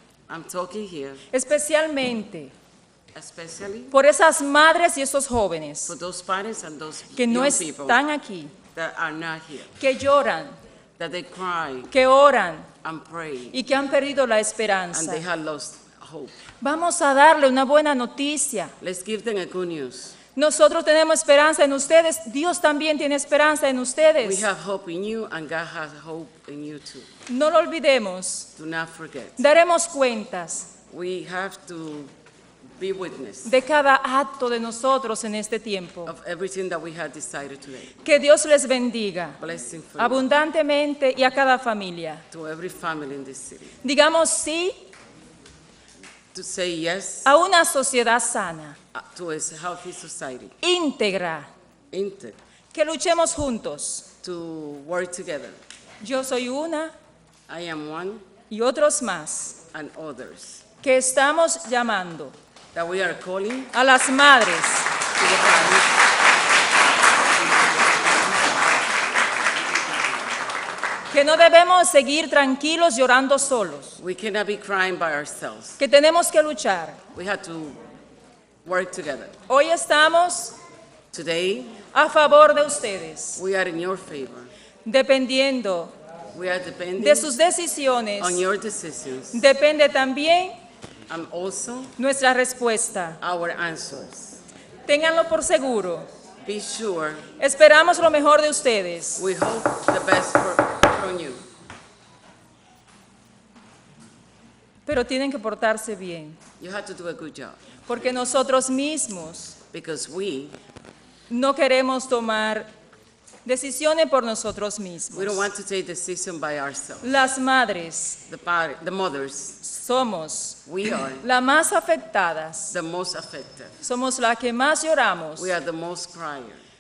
I'm talking here especialmente especially por esas madres y esos for jóvenes those parents and those que no young people están aquí, that are not here, que lloran, that they cry que oran and pray y que han perdido la and esperanza. they have lost hope. Vamos a darle una buena noticia. Let's give them a good news. Nosotros tenemos esperanza en ustedes. Dios también tiene esperanza en We ustedes. have hope in you and God has hope in you too. No lo olvidemos. Do not forget. Daremos cuentas We have to be witness de cada acto de nosotros en este tiempo. of everything that we have decided today. Que Dios les bendiga Blessing for you, abundantemente y a cada familia. to every family in this city. Digamos sí To say yes a una sociedad sana, uh, to a healthy society, íntegra, inter, que luchemos juntos. to work together. Yo soy una I am one y otros más and others. que estamos llamando That we are calling a las madres, to the parents, que no debemos seguir tranquilos llorando solos, we cannot be crying by ourselves. que tenemos que luchar. We have to work together. Hoy estamos Today, a favor de ustedes, we are in your favor. dependiendo We are depending de sus decisiones, on your decisions depende también and also nuestra respuesta. our answers. Ténganlo por seguro. Be sure Esperamos lo mejor de ustedes. we hope the best for, from you, Pero tienen que portarse bien. you have to do a good job Porque nosotros mismos because we no queremos tomar decisiones por nosotros mismos. we don't want to take decision by ourselves. Las madres The par- the mothers, somos we are las más afectadas. the most affected. Somos las que más lloramos We are the most crying